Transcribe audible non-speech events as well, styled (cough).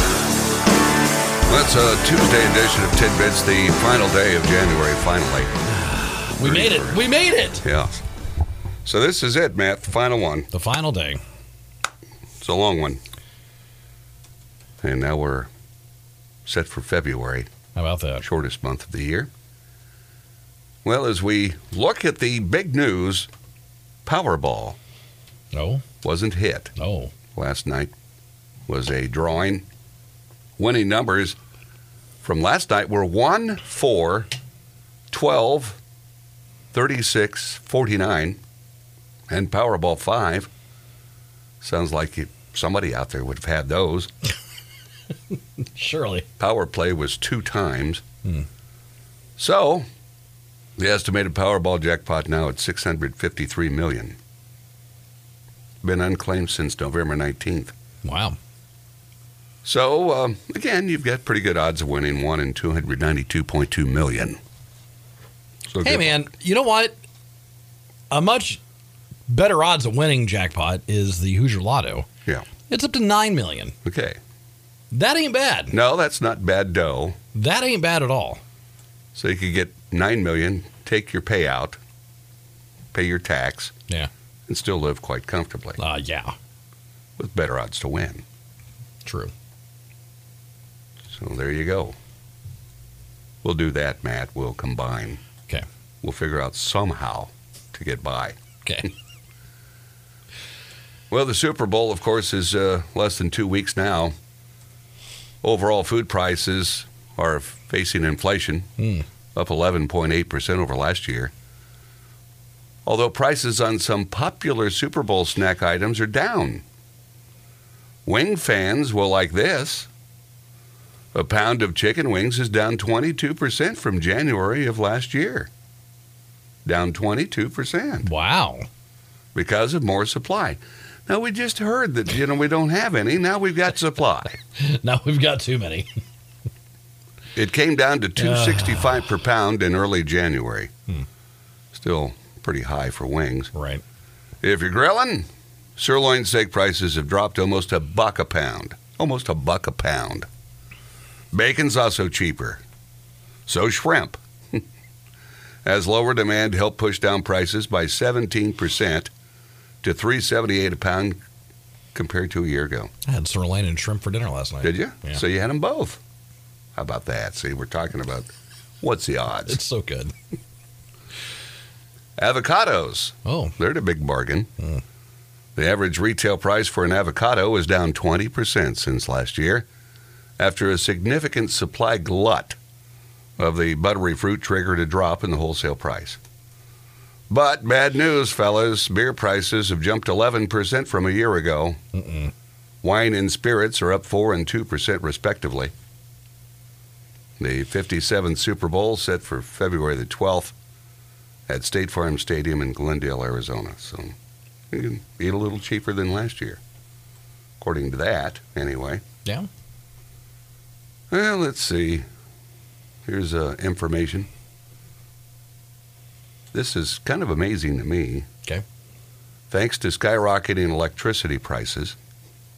That's a Tuesday edition of Tidbits, the final day of January, finally. We made it. We made it. Yeah. So this is it, Matt, the final one. The final day. It's a long one. And now we're set for February, How about that? shortest month of the year. Well, as we look at the big news, Powerball No, wasn't hit no. last night. Was a drawing. Winning numbers from last night were 1, 4, 12, 36, 49, and Powerball 5. Sounds like you- somebody out there would have had those. Surely. Power play was two times. Hmm. So, the estimated Powerball jackpot now at 653 million. Been unclaimed since November 19th. Wow. So um, again, you've got pretty good odds of winning one in two hundred ninety-two point two million. So Hey, good. man, you know what? A much better odds of winning jackpot is the Hoosier Lotto. Yeah. It's up to 9 million. Okay. That ain't bad. No, that's not bad dough. That ain't bad at all. So you could get nine million, take your payout, pay your tax, Yeah. and still live quite comfortably Uh, yeah. with better odds to win. True. So there you go. We'll do that, Matt. We'll combine. Okay. We'll figure out somehow to get by. Okay. Well, the Super Bowl, of course, is uh, less than two weeks now. Overall, food prices are facing inflation, Hmm. up 11.8% over last year. Although prices on some popular Super Bowl snack items are down. Wing fans will like this. A pound of chicken wings is down 22% from January of last year. Down 22% Wow. (laughs) because of more supply. Now we just heard that you know we don't have any. Now we've got supply. Now we've got too many. It came down to 265 per pound in early January. Still pretty high for wings. Right. If you're grilling, sirloin steak prices have dropped almost a buck a pound. Almost a buck a pound. Bacon's also cheaper. So shrimp. (laughs) As lower demand helped push down prices by 17% to 378 a pound compared to a year ago. I had sirloin and shrimp for dinner last night. Did you? Yeah. So you had them both. How about that? See, we're talking about what's the odds? It's so good. Avocados. Oh, They're the big bargain. Mm. The average retail price for an avocado is down 20% since last year after a significant supply glut of the buttery fruit triggered a drop in the wholesale price. But bad news, fellas. Beer prices have jumped 11% from a year ago. Mm-mm. Wine and spirits are up 4 and 2% respectively. The 57th Super Bowl set for February the 12th at State Farm Stadium in Glendale, Arizona. So you can eat a little cheaper than last year, according to that, anyway. Yeah. Well, let's see. Here's uh, information. This is kind of amazing to me. Okay. Thanks to skyrocketing electricity prices,